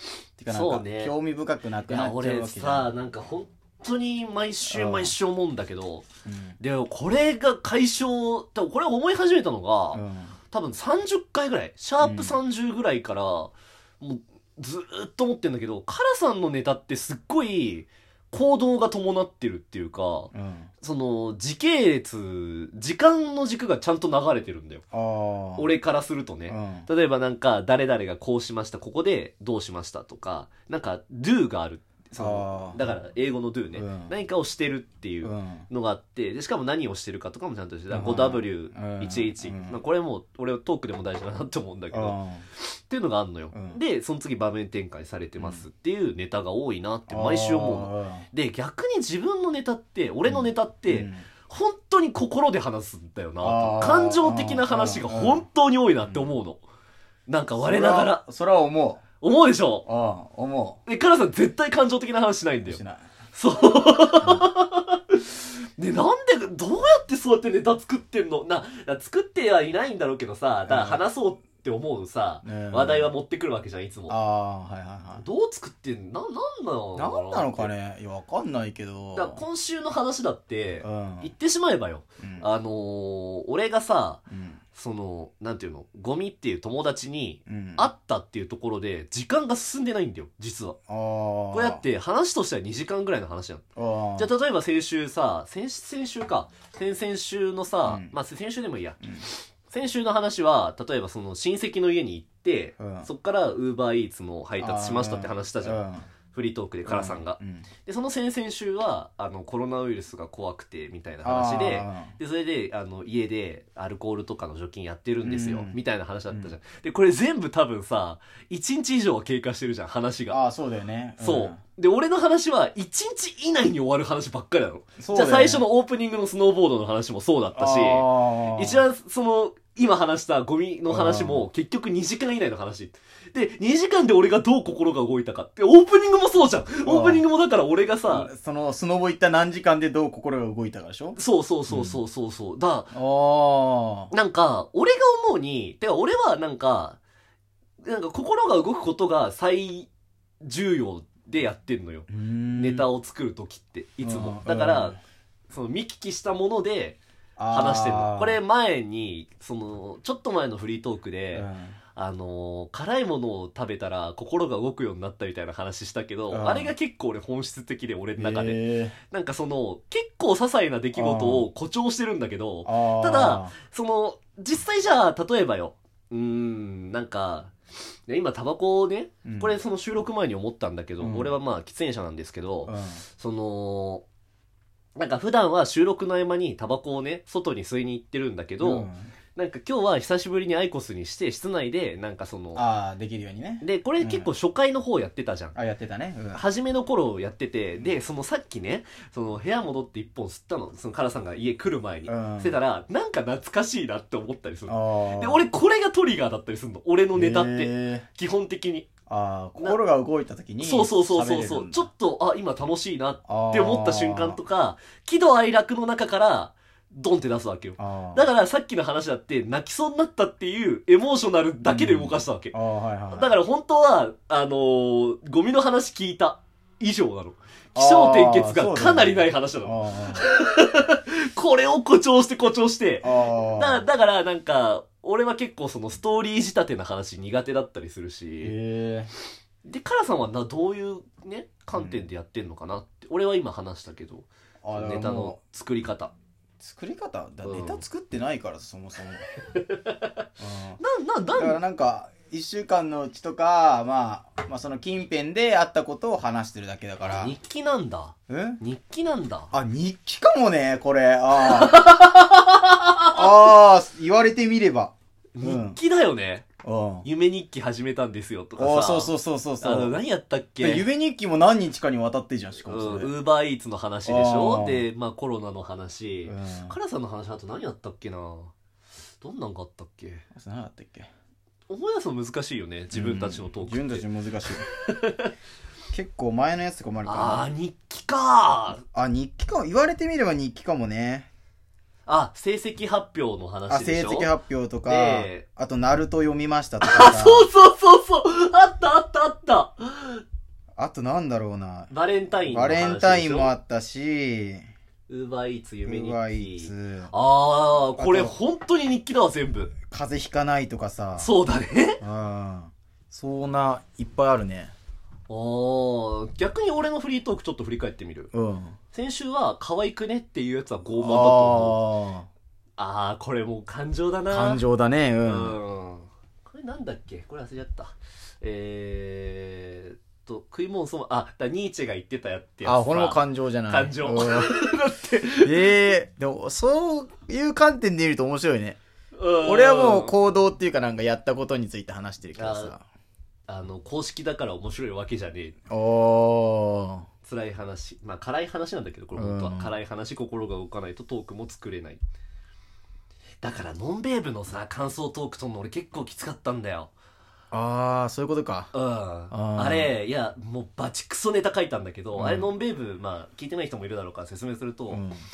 てかなんそか、うね興味深くなくいなやっちゃう俺わけじゃさん、なんか本当に毎週うん毎週思うんだけどうんでもこれが解消でもこれ思い始めたのが、うん多分30回ぐらいシャープうん30ぐらいから、もうずーっと思ってんだけどカラさんのネタってすっごい行動が伴ってるっていうかうんその時系列時間の軸がちゃんと流れてるんだよああ俺からするとね、うん例えばなんか誰々がこうしましたここでどうしましたとかなんか do があるそのあーだから英語の do ね、うん何かをしてるっていううんのがあってでしかも何をしてるかとかもちゃんとしてうん 5W11、うんまあ、これも俺はトークでも大事だなって思うんだけど、っあていうのがあんのよ、うんでその次場面展開されてますっていうネタが多いなってー毎週思うので逆に自分のネタって俺のネタって、うん本当に心で話すんだよなとあー感情的な話が本当に多いなって思うの、なんか我ながらそれはそれは思う思うでしょああ思でカラさん絶対感情的な話しないんだうよしないそうでなんでどうやってそうやってネタ作ってんのなな作ってはいないんだろうけどさだから話そうって思うさ、うん話題は持ってくるわけじゃんいつもああはいはいはどう作ってんのななんなのいなんなのかねねいやわかんないけどだから今週の話だってう、ん言ってしまえばようんあのー俺がさうんその、なんていうの、ゴミっていう友達に、うん会ったっていうところで、時間が進んでないんだよ、実は。あここうやって、話としては2時間ぐらいの話なの。あじゃあ、例えば先週さ、先、先週か。先々週のさ、うんまあ、先週でもいいや。うん先週の話は、例えばその親戚の家に行って、うんそっからウーバーイーツの配達しましたって話したじゃん。んフリートークで、カラさんが。うんで、その先々週は、あの、コロナウイルスが怖くて、みたいな話で、あでそれであの家でアルコールとかの除菌やってるんですよ、うんみたいな話だったじゃん、でこれ全部多分さ1日以上は経過してるじゃん話ーが、あーそうだよねそうで俺の話は1日以内に終わる話ばっかりなの、うんじそうゃだあよね最初のオープニングのスノーボードの話もそうだったしあー一番その今話したゴミの話も結局2時間以内の話で2時間で俺がどう心が動いたかってオープニングもそうじゃんオープニングもだから俺がさそのスノボ行った何時間でどう心が動いたかでしょそうそうそうそうそうそうだあなんか、俺が思うに、てか俺はなんか、なんか心が動くことが最重要でやってんのよ。あネネタをを作る時って、いつも。うんだかうらん、その見聞きしたもので話してるの。これ前に、その、ちょっと前のフリートークで、あのー、辛いものを食べたら心が動くようになったみたいな話したけど、うんあれが結構俺本質的で俺の中で。でなんかその、結構些細な出来事を誇張してるんだけど、たただその、実際じゃあ、例えばよ、うーん、なんか、ね今タバコをね、これその収録前に思ったんだけど、うん俺はまあ喫煙者なんですけど、その、なんか普段は収録の合間にタバコをね、外に吸いに行ってるんだけど、なんか今日は久しぶりにアイコスにして、室内で、なんかその、ああできるようにねで、これ結構初回の方やってたじゃん。あやってたね、うん、初めの頃やってて、で、そのさっきね、その部屋戻って一本吸ったの、そのカラさんが家来る前に。うんしてたら、なんか懐かしいなって思ったりするの。あで、俺これがトリガーだったりするの。俺のネタって。て基本的に。ああ心が動いた時にそうそうそうそうそう。ちょっと、あ、今楽しいなって思った瞬間とか、喜怒哀楽の中から、ドンって出すわけよ。かだからさっきの話だって、泣きそうになったっていうエモーショナルだけで動かしたわけ。ああはいはいだから本当は、あのーゴミの話聞いた以上なの。気象転結あーそがうだねかなりない話なの。あこれを誇張して誇張して。あああだだからなんか、俺は結構そのストーリー仕立てな話苦手だったりするし。へえで、カラさんはな、どういうね、観点でやってんのかなって。俺は今話したけど、あネネタタのの作り方。作り方だうんネタ作ってないからそ もそもうんな、な、だかならん、なんか1週間のうちとか、まあ、まあその近辺であったことを話してるだけだから日記なんだ。うん日記なんだ。あ日記かもねこれあ あああ言われてみれば日記だよね。うん夢日記始めたんですよとかああさ。そうそうそうそうそあの、う何やったっけ夢日記も何日かにわたってじゃんしかもうんそれ、ウーバーイーツの話でしょあーで、まあコロナの話。うんカラさんの話あと何やったっけなどんなんがあったっけ何だったっけ思い出すの難しいよね、自分たちのトークうんって。自分たち難しい 結構前のやつとかもあるあかー、日記からあ日記か言われてみれば日記かもねあ、成績発表のあ話で成しょ績発表とか、であと「ナルト読みました」とあ、かさそうそうそうそうあったあったあったあとなんだろうなバレンタインのバ話でしレょンタインもあったしウーバーイーツ夢うわい日い記。つあー、これあと本当に日記だわ、全部。風邪ひかないとかさそうだね。うんそんないっぱいあるねあー逆に俺のフリートークちょっと振り返ってみるうん先週は可愛くねっていうやつは傲慢だと思うあああーこれもう感情だなあ感情だねううんんこれなんだっけこれ忘れちゃったえー、っと食い物そもあだニーチェが言ってたやってやつあこれも感情じゃない感情うん ええでもそういう観点で見ると面白いね俺はもううん行動っていうかなんかやったことについて話してるけどさあの公式だから面白いわけじゃねえおー辛い話まあ辛い話なんだけどこれ本当はうん辛い話心が動かないとトークも作れないだからノンベーブのさ感想トークとんの俺結構きつかったんだよあーそういうことかうんーあれいやもうバチクソネタ書いたんだけど、うんあれノンベーブまあ聞いてない人もいるだろうから説明すると、うん